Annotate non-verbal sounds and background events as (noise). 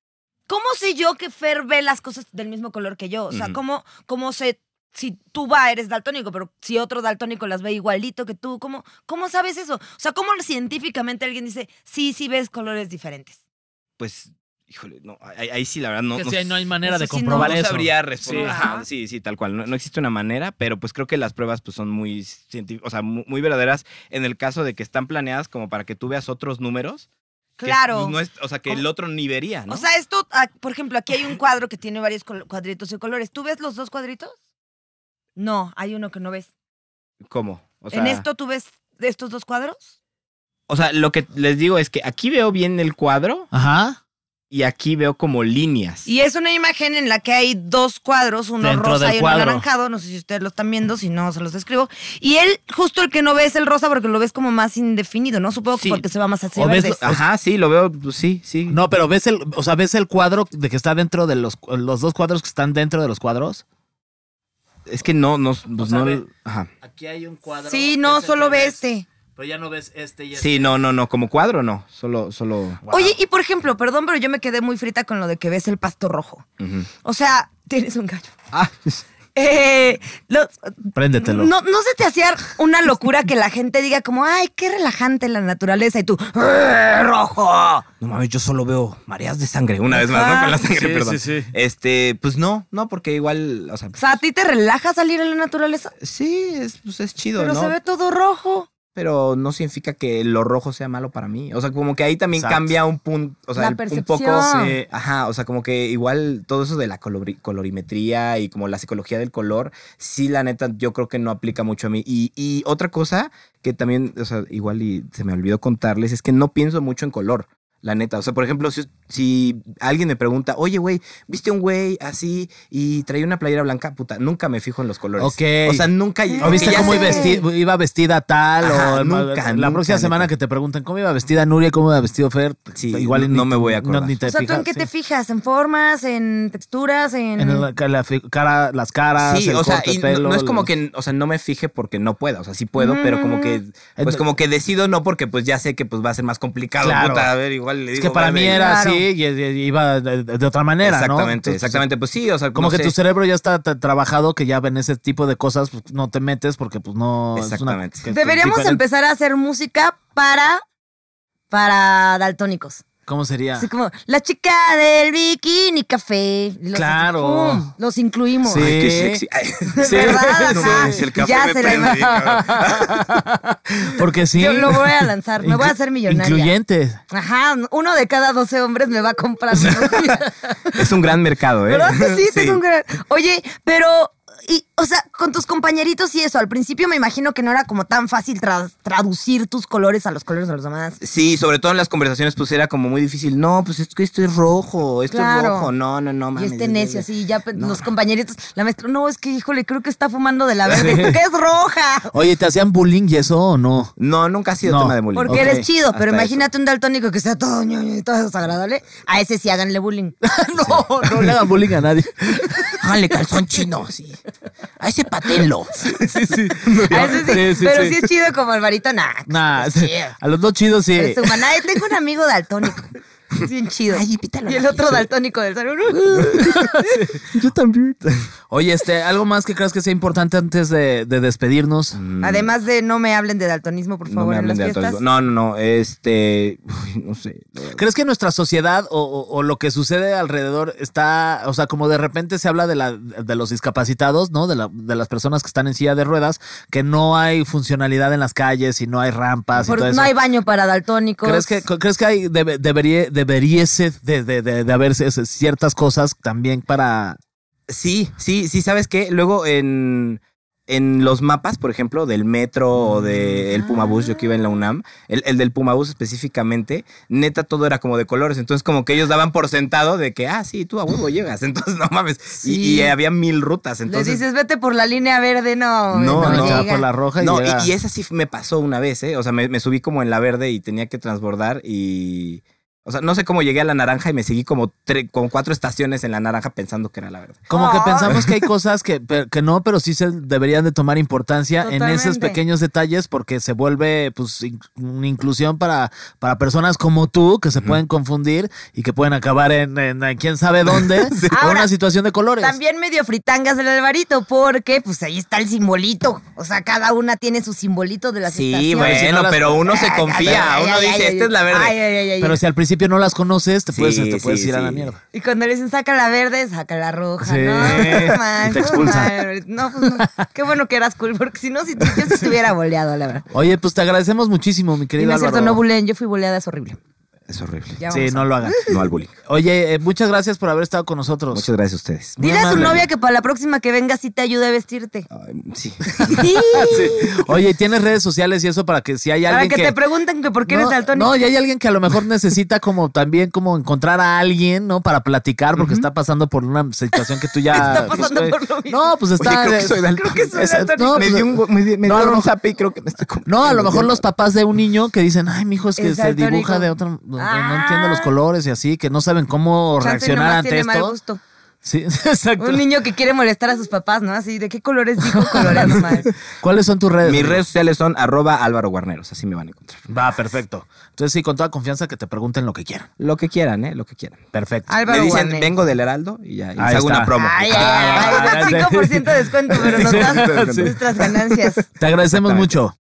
¿cómo sé yo que Fer ve las cosas del mismo color que yo? O sea, Ujú. ¿cómo, cómo sé si tú va, eres daltónico, pero si otro daltónico las ve igualito que tú? ¿Cómo, cómo sabes eso? O sea, ¿cómo científicamente alguien dice, sí, sí ves colores diferentes? Pues, híjole, no, ahí, ahí sí, la verdad, no. que no sí, ahí no hay manera Eso de sí, no. comprobar no eso. sabría responder. Sí. Ajá, Sí. sí, tal cual. No, no existe una manera, pero pues creo que las pruebas pues son muy científicas, o sea, mu- muy, verdaderas en el caso de que están planeadas como para que tú veas otros números. que, Claro. pues, no es- o sea, que el ¿Cómo? otro ni vería, ¿no? O sea, esto, ah, por ejemplo, aquí hay un cuadro que tiene varios col- cuadritos y colores. ¿Tú ves los dos cuadritos? No, hay uno que no ves. ¿Cómo? O sea, ¿En esto tú ves estos dos cuadros? o sea, lo que les digo es que aquí veo bien el cuadro Ajá. y aquí veo como líneas. Y es una imagen en la que hay dos cuadros, uno Dentro rosa del y uno cuadro. anaranjado. No sé si ustedes lo están viendo, si no, se los describo. Y él, justo el que no ve es el rosa porque lo ves como más indefinido, ¿no? Supongo que Sí. porque se va más hacia O ves verde. Ajá, sí, lo ah. veo, pues, sí, sí. No, pero ves el, o sea, ves el cuadro de que está dentro de los, los dos cuadros que están dentro de los cuadros. Es que no, no, pues, sea, no- ve- ajá. Aquí hay un cuadro. Sí, no, solo ve este. Pero ya no ves este y Sí, no, no, no, como cuadro no, solo, solo. Oye, y por ejemplo, perdón, pero yo me quedé muy frita con lo de que ves el pasto rojo. Ujú. O sea, tienes un gallo. Ah, (laughs) Eh, los- este. Préndetelo. No, no se te hacía una locura que la gente diga como, ay, qué relajante la naturaleza y tú, "Arr, rojo. No mames, yo solo veo mareas de sangre. Una vez más, ¿no? Con la sangre, Sí, perdón. sí, sí. Este, pues no, no, porque igual, o sea, O sea, ¿a ti te relaja salir a la naturaleza? sí, es, pues es chido, Pero ¿no? se ve todo rojo. Pero no significa que lo rojo sea malo para mí. O sea, como que ahí también Exacto. cambia un punto, o sea, La el- un percepción. poco. Sí. Ajá, o sea, como que igual todo eso de la colori- colorimetría y como la psicología del color, sí, la neta, yo creo que no aplica mucho a mí. Y, y otra cosa que también, o sea, igual y se me olvidó contarles, es que no pienso mucho en color. La neta, o sea, por ejemplo, si, si alguien me pregunta, oye, güey, ¿viste un güey así y traía una playera blanca? Puta, nunca me fijo en los colores. Ok. O sea, nunca. Ah, ¿O viste aunque ya cómo sé- iba, vesti- iba vestida tal? Ajá, o nunca, la nunca, próxima semana neta. que te pregunten cómo iba vestida Nuria, cómo iba vestido Fer, Sí, igual no ni- me voy a acordar. no, ni te O sea, ¿tú en fijas, qué te sí. fijas? ¿En formas? ¿En texturas? ¿En...? En la, la fi- cara, las caras, Sí, el o sea, corte de y no- pelo, no, es como los- que, o sea, no me fije porque no puedo, o sea, sí puedo, pero como que, pues Ent- como que decido no porque pues ya sé que pues va a ser más complicado. Claro. puta, a ver, igual Es le digo. que para verde. mí era Claro. así y, y- y iba de, de otra manera, ¿no? Exactamente, Entonces, exactamente, pues sí, o sea, Como no que sé. tu cerebro ya está t- trabajado, que ya ven ese tipo de cosas, pues, no te metes porque pues no... es una- Exactamente. que- que- Deberíamos diferente. empezar a hacer música para... Para daltónicos. ¿Cómo sería? Así como, la chica del bikini café. Y los- Claro. ¡pum! los incluimos. Sí. Ay, qué (laughs) sexy. (laughs) Ay, Sí, ¿verdad? (laughs) No Ajá. mames, el café ya me se la- prende, cabrón. Porque sí... Yo lo voy a lanzar, me voy a Inclu- hacer millonaria. Incluyente. Ajá, uno de cada 12 hombres me va a comprar. (laughs) ¿Verdad es un gran mercado, ¿eh? que sí? Tengo un gran- Oye, pero, y, o sea, con tus compañeritos y eso, al principio me imagino que no era como tan fácil tra- traducir tus colores a los colores de los demás. Sí, sobre todo en las conversaciones, pues era como muy difícil. No, pues es que esto es rojo, esto es Claro. rojo. No, no, no, mames. y este necio, así, ya pe- No, los no. compañeritos, la maestra, no, es que, híjole, creo que está fumando de la verde, ¿esto que es roja? Oye, ¿te hacían bullying y eso o no? No, nunca ha sido No. tema de bullying. Porque Ok, eres chido, pero hasta imagínate un daltónico que sea todo ñoño y todo desagradable. A ese sí háganle bullying. (laughs) no, no le hagan bullying a (laughs) nadie. Háganle calzón chino, sí. A ese patenlo. sí, (laughs) sí. A ese sí, pero sí. es chido como Alvarito, nah. Nah, es sí, chido. a los dos chidos sí. eh, Eres humana. Ay, tengo un amigo daltónico. Es bien chido. Este, Ay, pítalo. y el otro daltónico del salón. Yo también. Oye, este, ¿algo más que creas que sea importante antes de, de despedirnos? Mm. Además de no me hablen de daltonismo, por No favor, me en las hablen de fiestas. alto No, no, no. Este. uy, no sé. ¿Crees que nuestra sociedad o, o- o lo que sucede alrededor está, o sea, como de repente se habla de, la, de los discapacitados, ¿no? De, la- de las personas que están en silla de ruedas, que no hay funcionalidad en las calles y no hay ah, rampas y Por- todo eso. no hay baño para daltónicos. ¿Crees que, ¿Crees que hay, debe- debería, deberiese de, de, de- de haberse ese- ciertas cosas también para... Sí, sí, sí, ¿sabes qué? Luego en, en los mapas, por ejemplo, del metro o del Pumabús, yo que iba en la UNAM, el, el del Pumabús específicamente, neta todo era como de colores. Entonces, como que ellos daban por sentado de que, ah, sí, tú a huevo llegas. (laughs) Entonces, no mames. Y- Sí. Y, había mil rutas. Les Entonces, dices, vete por la línea verde, no. eh, No, no, no, o sea, llega. por la roja y No, llega- y, y esa sí me pasó una vez, ¿eh? O sea, me, me subí como en la verde y tenía que transbordar y... O sea, no sé cómo llegué a la naranja y me seguí como, tre- como cuatro estaciones en la naranja pensando que era la verde. Como que Ay. pensamos que hay cosas que, per- que no, pero sí se deberían de tomar importancia en esos Totalmente. pequeños detalles porque se vuelve pues in- una inclusión para, para personas como tú que se pueden confundir y que pueden acabar en, en- en quién sabe (laughs) dónde o Ahora, una situación de colores. También medio fritangas del Alvarito, porque pues ahí está el simbolito. O sea, cada una tiene su simbolito de las Sí, estaciones. bueno, Si no las- pero uno se Ay, confía, ay, uno ay, dice, ay, esta ay, es la verde. ay, ay, ay, ay. Pero si al principio no las conoces, te puedes, Sí, te puedes sí, ir a la sí. mierda. Y cuando le dicen saca la verde, saca la roja, Sí, ¿no? No, (laughs) man, y te no, expulsan. man. No, pues, no. Qué bueno que eras cool, porque si no, si, yo sí te hubiera boleado, la verdad. Oye, pues te agradecemos muchísimo, mi Y querido no es cierto, Álvaro. no buleen, yo fui boleada, es horrible. Es horrible. Ya Sí, vamos a- no lo hagan. No al bullying. Oye, eh, muchas gracias por haber estado con nosotros. Muchas gracias a ustedes. Muy Dile a tu amable. novia que para la próxima que venga sí te ayude a vestirte. (laughs) Ay, (laughs) sí. Sí. Oye, ¿tienes redes sociales y eso para que si hay Para alguien que, que... te pregunten que por qué no, eres daltónico. No, y hay alguien que a lo mejor necesita como también como encontrar a alguien, ¿no? Para platicar porque está pasando por una situación que tú ya... (laughs) Está pasando pues, por lo mismo. No, pues está... Oye, creo que soy daltónico. Creo que soy es- daltónico. no, me pues, dio un, gu- me di- me no, a lo dio un mejor- zape y creo que me estoy no, a lo mejor los papás. papás de un niño que dicen, ay, mi hijo es que Es se dibuja daltónico. de otra... No, no Ah. entiende los colores y así, que no saben cómo Chance reaccionar nomás ante tiene mal esto. gusto. Sí, (laughs) exacto. Un niño que quiere molestar a sus papás, ¿no? Así, ¿de qué colores dijo (laughs) coloreando más? ¿Cuáles son tus redes? Mis redes sociales son arroba Álvaro Guarneros, así me van a encontrar. Va, perfecto. Entonces sí, con toda confianza que te pregunten lo que quieran. Lo que quieran, ¿eh? Lo que quieran. Perfecto. Álvaro Me dicen, Guarneros. vengo del Heraldo y ya y les Ahí hago está. una promo. Ay, ay, Ah, ay, ay, ya sé. 5% de descuento, pero nos das Sí. nuestras ganancias. Te agradecemos Exactamente. mucho.